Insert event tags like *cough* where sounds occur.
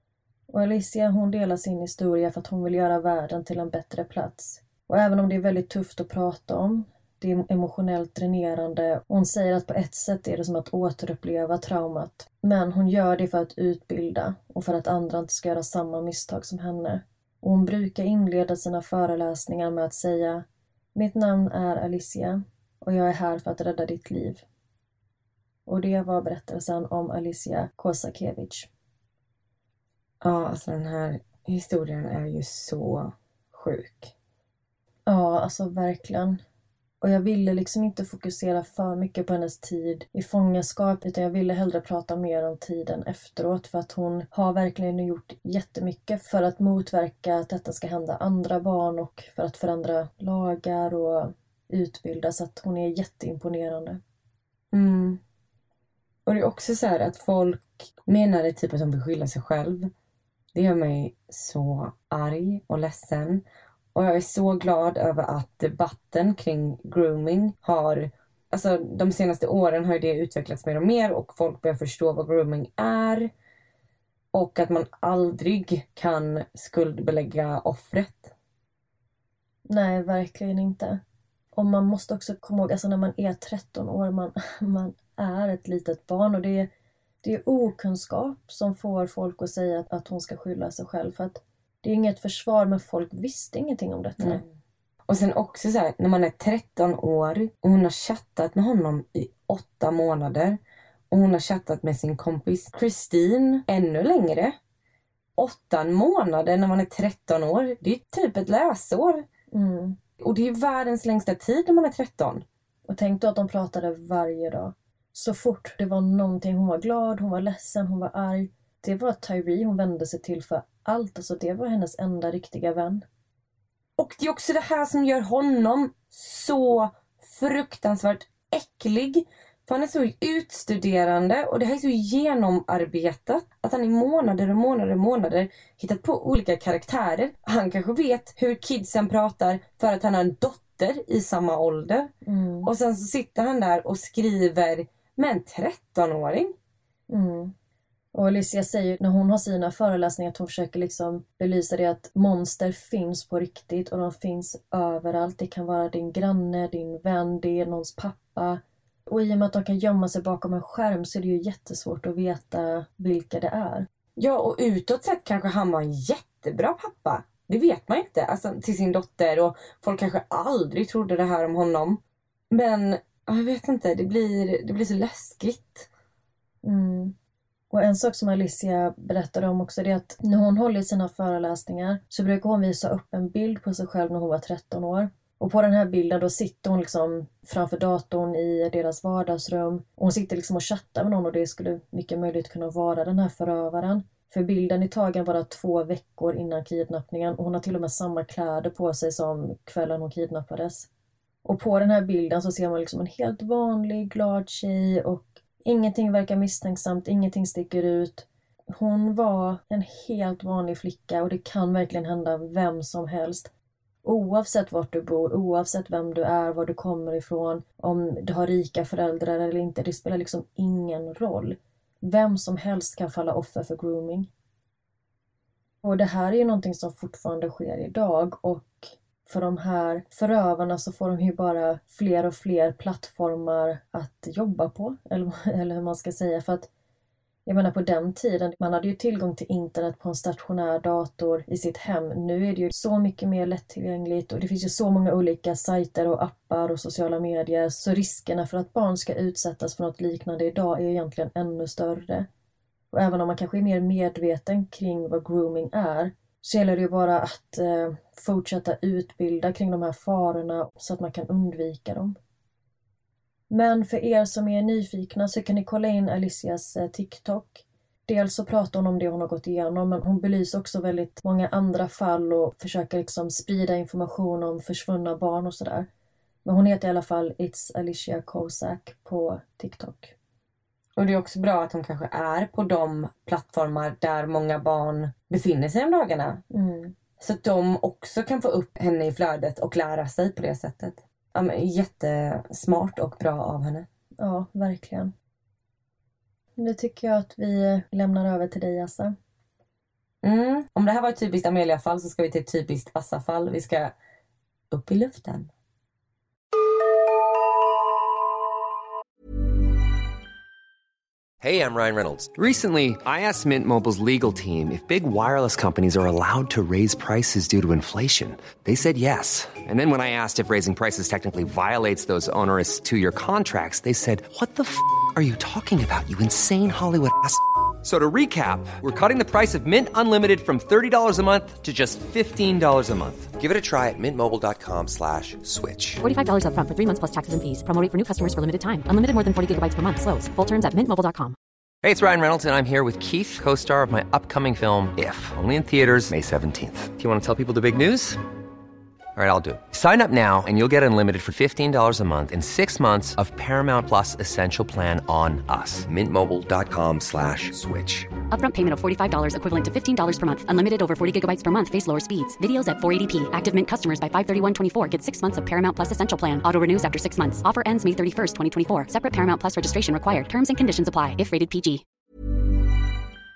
Och Alicia hon delar sin historia för att hon vill göra världen till en bättre plats. Och även om det är väldigt tufft att prata om det är emotionellt dränerande. Hon säger att på ett sätt är det som att återuppleva traumat. Men hon gör det för att utbilda och för att andra inte ska göra samma misstag som henne. Och hon brukar inleda sina föreläsningar med att säga Mitt namn är Alicia och jag är här för att rädda ditt liv. Och det var berättelsen om Alicia Kosakiewicz. Ja, alltså den här historien är ju så sjuk. Ja, alltså verkligen. Och jag ville liksom inte fokusera för mycket på hennes tid i fångenskap utan jag ville hellre prata mer om tiden efteråt för att hon har verkligen gjort jättemycket för att motverka att detta ska hända andra barn och för att förändra lagar och utbilda så att hon är jätteimponerande. Mm. Och det är också så här att folk menade typ att de vill skylla sig själv. Det gör mig så arg och ledsen. Och jag är så glad över att debatten kring grooming har Alltså de senaste åren har det utvecklats mer och mer och folk börjar förstå vad grooming är. Och att man aldrig kan skuldbelägga offret. Nej, verkligen inte. Och man måste också komma ihåg, alltså när man är 13 år, man, *laughs* man är ett litet barn och det är, det är okunskap som får folk att säga att, att hon ska skylla sig själv. För att det är inget försvar, men folk visste ingenting om detta. Mm. Och sen också så här, när man är 13 år och hon har chattat med honom i åtta månader och hon har chattat med sin kompis Christine ännu längre. Åtta månader när man är 13 år, det är typ ett läsår. Mm. Och det är världens längsta tid när man är 13. Och tänk då att de pratade varje dag. Så fort det var någonting, hon var glad, hon var ledsen, hon var arg. Det var Tyree hon vände sig till för allt. Alltså det var hennes enda riktiga vän. Och det är också det här som gör honom så fruktansvärt äcklig. För han är så utstuderande och det här är så genomarbetat. Att han i månader och månader och månader hittat på olika karaktärer. Han kanske vet hur kidsen pratar för att han har en dotter i samma ålder. Mm. Och sen så sitter han där och skriver med en 13-åring. Mm. Och Alicia säger när hon har sina föreläsningar att hon försöker liksom belysa det att monster finns på riktigt och de finns överallt. Det kan vara din granne, din vän, det är någons pappa. Och i och med att de kan gömma sig bakom en skärm så är det ju jättesvårt att veta vilka det är. Ja, och utåt sett kanske han var en jättebra pappa. Det vet man inte. Alltså till sin dotter och folk kanske aldrig trodde det här om honom. Men jag vet inte, det blir, det blir så läskigt. Mm. Och en sak som Alicia berättade om också det är att när hon håller sina föreläsningar så brukar hon visa upp en bild på sig själv när hon var 13 år. Och på den här bilden då sitter hon liksom framför datorn i deras vardagsrum. Och hon sitter liksom och chattar med någon och det skulle mycket möjligt kunna vara den här förövaren. För bilden är tagen bara två veckor innan kidnappningen och hon har till och med samma kläder på sig som kvällen hon kidnappades. Och på den här bilden så ser man liksom en helt vanlig, glad tjej och ingenting verkar misstänksamt, ingenting sticker ut. Hon var en helt vanlig flicka och det kan verkligen hända vem som helst. Oavsett vart du bor, oavsett vem du är, var du kommer ifrån, om du har rika föräldrar eller inte, det spelar liksom ingen roll. Vem som helst kan falla offer för grooming. Och det här är ju någonting som fortfarande sker idag och för de här förövarna så får de ju bara fler och fler plattformar att jobba på, eller, *laughs* eller hur man ska säga. För att jag menar på den tiden, man hade ju tillgång till internet på en stationär dator i sitt hem. Nu är det ju så mycket mer lättillgängligt och det finns ju så många olika sajter och appar och sociala medier. Så riskerna för att barn ska utsättas för något liknande idag är ju egentligen ännu större. Och även om man kanske är mer medveten kring vad grooming är så gäller det ju bara att eh, fortsätta utbilda kring de här farorna så att man kan undvika dem. Men för er som är nyfikna så kan ni kolla in Alicias eh, TikTok. Dels så pratar hon om det hon har gått igenom men hon belyser också väldigt många andra fall och försöker liksom sprida information om försvunna barn och sådär. Men hon heter i alla fall It's Alicia Kozak på TikTok. Och det är också bra att hon kanske är på de plattformar där många barn befinner sig om dagarna. Mm. Så att de också kan få upp henne i flödet och lära sig på det sättet. Ja, men, jättesmart och bra av henne. Ja, verkligen. Nu tycker jag att vi lämnar över till dig, Assa. Mm. Om det här var ett typiskt Amelia-fall så ska vi till ett typiskt Assa-fall. Vi ska upp i luften. Hey, I'm Ryan Reynolds. Recently, I asked Mint Mobile's legal team if big wireless companies are allowed to raise prices due to inflation. They said yes. And then when I asked if raising prices technically violates those onerous two year contracts, they said, What the f are you talking about, you insane Hollywood ass? So to recap, we're cutting the price of Mint Unlimited from $30 a month to just $15 a month. Give it a try at mintmobile.com slash switch. $45 upfront for three months plus taxes and fees. Promo rate for new customers for limited time. Unlimited more than 40 gigabytes per month. Slows. Full terms at mintmobile.com. Hey, it's Ryan Reynolds, and I'm here with Keith, co-star of my upcoming film, If, only in theaters May 17th. Do you want to tell people the big news? All right, I'll do it. Sign up now and you'll get unlimited for $15 a month in six months of Paramount Plus Essential Plan on us. Mintmobile.com slash switch. Upfront payment of $45 equivalent to $15 per month. Unlimited over 40 gigabytes per month. Face lower speeds. Videos at 480p. Active Mint customers by 531.24 get six months of Paramount Plus Essential Plan. Auto renews after six months. Offer ends May 31st, 2024. Separate Paramount Plus registration required. Terms and conditions apply if rated PG.